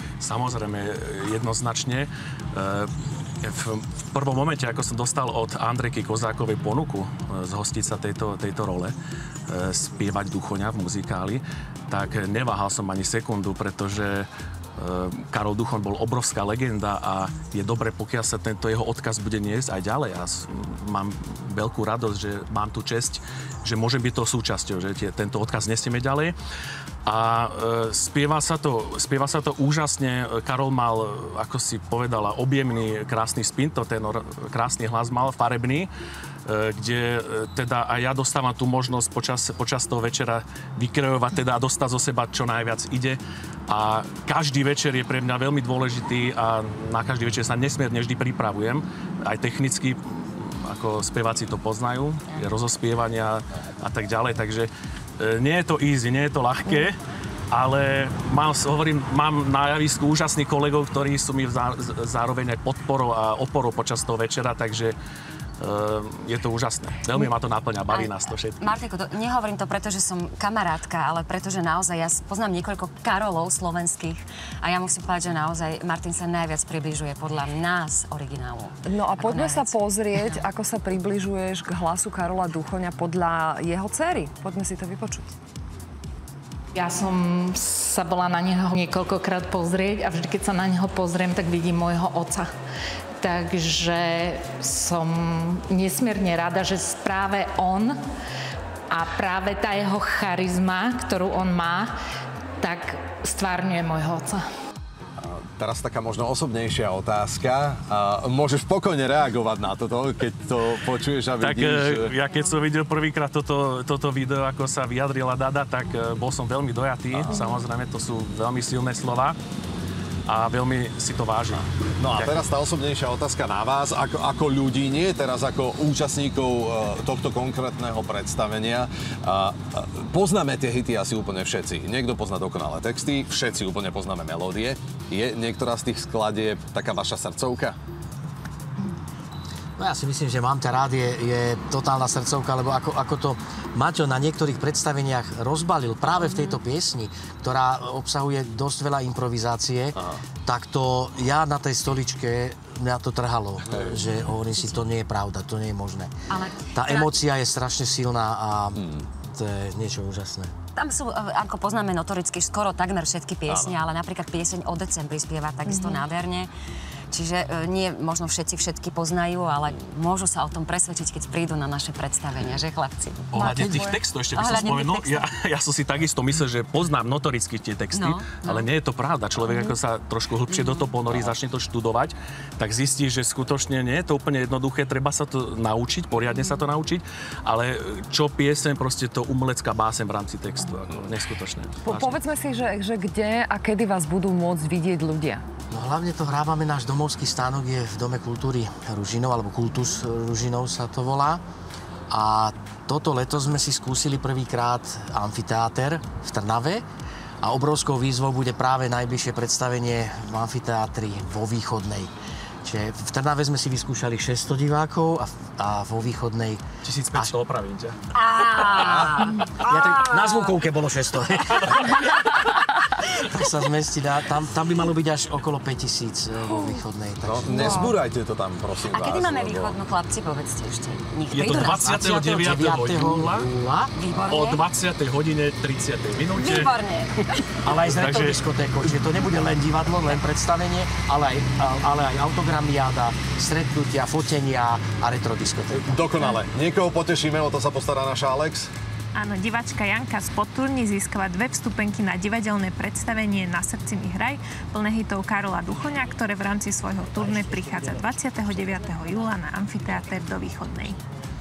Samozrejme, jednoznačne v, v prvom momente, ako som dostal od Andreky Kozákovej ponuku e, zhostiť sa tejto, tejto role, e, spievať Duchoňa v muzikáli, tak neváhal som ani sekundu, pretože Karol Duchoň bol obrovská legenda a je dobre, pokiaľ sa tento jeho odkaz bude niesť aj ďalej. A mám veľkú radosť, že mám tu česť, že môžem byť to súčasťou, že tie, tento odkaz nesieme ďalej. A e, spieva, sa to, spieva sa to úžasne. Karol mal, ako si povedala, objemný, krásny spinto, ten krásny hlas mal, farebný, kde e, teda aj ja dostávam tú možnosť počas, počas toho večera vykreovať teda dostať zo seba čo najviac ide. A každý večer je pre mňa veľmi dôležitý a na každý večer sa nesmierne vždy pripravujem, aj technicky, ako speváci to poznajú, rozospievania a tak ďalej, takže E, nie je to easy, nie je to ľahké, ale mám, hovorím, mám na javisku úžasných kolegov, ktorí sú mi zároveň aj podporou a oporou počas toho večera, takže je to úžasné. Veľmi ma to naplňa, baví nás to všetko. Martiko, to, nehovorím to preto, že som kamarátka, ale preto, že naozaj ja poznám niekoľko Karolov slovenských a ja musím povedať, že naozaj Martin sa najviac približuje podľa nás originálu. No a poďme sa najviac. pozrieť, ako sa približuješ k hlasu Karola Duchoňa podľa jeho céry. Poďme si to vypočuť. Ja som sa bola na neho niekoľkokrát pozrieť a vždy, keď sa na neho pozriem, tak vidím môjho oca. Takže som nesmierne rada, že práve on a práve tá jeho charizma, ktorú on má, tak stvárňuje môjho oca. Teraz taká možno osobnejšia otázka. Môžeš spokojne reagovať na toto, keď to počuješ a Tak vidíš. e, že- ja keď som videl prvýkrát toto, toto video, ako sa vyjadrila Dada, tak e, bol som veľmi dojatý. Samozrejme, to sú veľmi silné slova a veľmi si to vážim. No a Ďakujem. teraz tá osobnejšia otázka na vás, ako, ako ľudí, nie teraz ako účastníkov e, tohto konkrétneho predstavenia. A, a, poznáme tie hity asi úplne všetci. Niekto pozná dokonalé texty, všetci úplne poznáme melódie. Je niektorá z tých skladieb taká vaša srdcovka? No ja si myslím, že Mám ťa rád je, je totálna srdcovka, lebo ako, ako to Maťo na niektorých predstaveniach rozbalil práve v tejto piesni, ktorá obsahuje dosť veľa improvizácie, tak to ja na tej stoličke mňa to trhalo, že hovorím si, to nie je pravda, to nie je možné. Ale Tá teda- emócia je strašne silná a to je niečo úžasné. Tam sú, e, ako poznáme notoricky, skoro takmer všetky piesne, ale napríklad pieseň o decembri spieva takisto nádherne. Čiže e, nie možno všetci všetky poznajú, ale môžu sa o tom presvedčiť, keď prídu na naše predstavenia, že chlapci? Ohľadne Máte tých textov ešte by som spomenul. Ja, ja som si takisto myslel, že poznám notoricky tie texty, No, no. ale nie je to pravda. Človek, ako sa trošku hlbšie do toho ponorí, začne to študovať, tak zistí, že skutočne nie je to úplne jednoduché. Treba sa to naučiť, poriadne sa to naučiť, ale čo piesem, proste to umelecká básem v rámci textu. Ako neskutočné. Po, povedzme si, že, že kde a kedy vás budú môcť vidieť ľudia. No hlavne to hrávame, náš domovský stánok je v Dome kultúry Ružinov, alebo Kultus Ružinov sa to volá. A toto leto sme si skúsili prvýkrát amfiteáter v Trnave a obrovskou výzvou bude práve najbližšie predstavenie v amfiteátri vo Východnej. Čiže v Trnave sme si vyskúšali 600 divákov a, a vo Východnej... 1500 opravím ťa. Ja tak, na zvukovke bolo 600. tak sa zmestí, dá, tam, tam by malo byť až okolo 5000 vo Východnej. No, Takže... nezbúrajte to tam, prosím A vás. kedy máme lebo- východnú, chlapci, povedzte ešte. Nech Je to prídu nás. 29. júla júla, Výborne. o 20. hodine 30. minúte. Výborne. ale aj s retro Takže- diskotékou, čiže to nebude len divadlo, len predstavenie, ale aj, ale aj autogramiáda, stretnutia, fotenia a retro diskotéka. Dokonale. Niekoho potešíme, o to sa postará naša Alex. Áno, divačka Janka z Podturní získava dve vstupenky na divadelné predstavenie Na srdci mi hraj, plné hitov Karola Duchoňa, ktoré v rámci svojho turné prichádza 29. júla na amfiteáter do Východnej.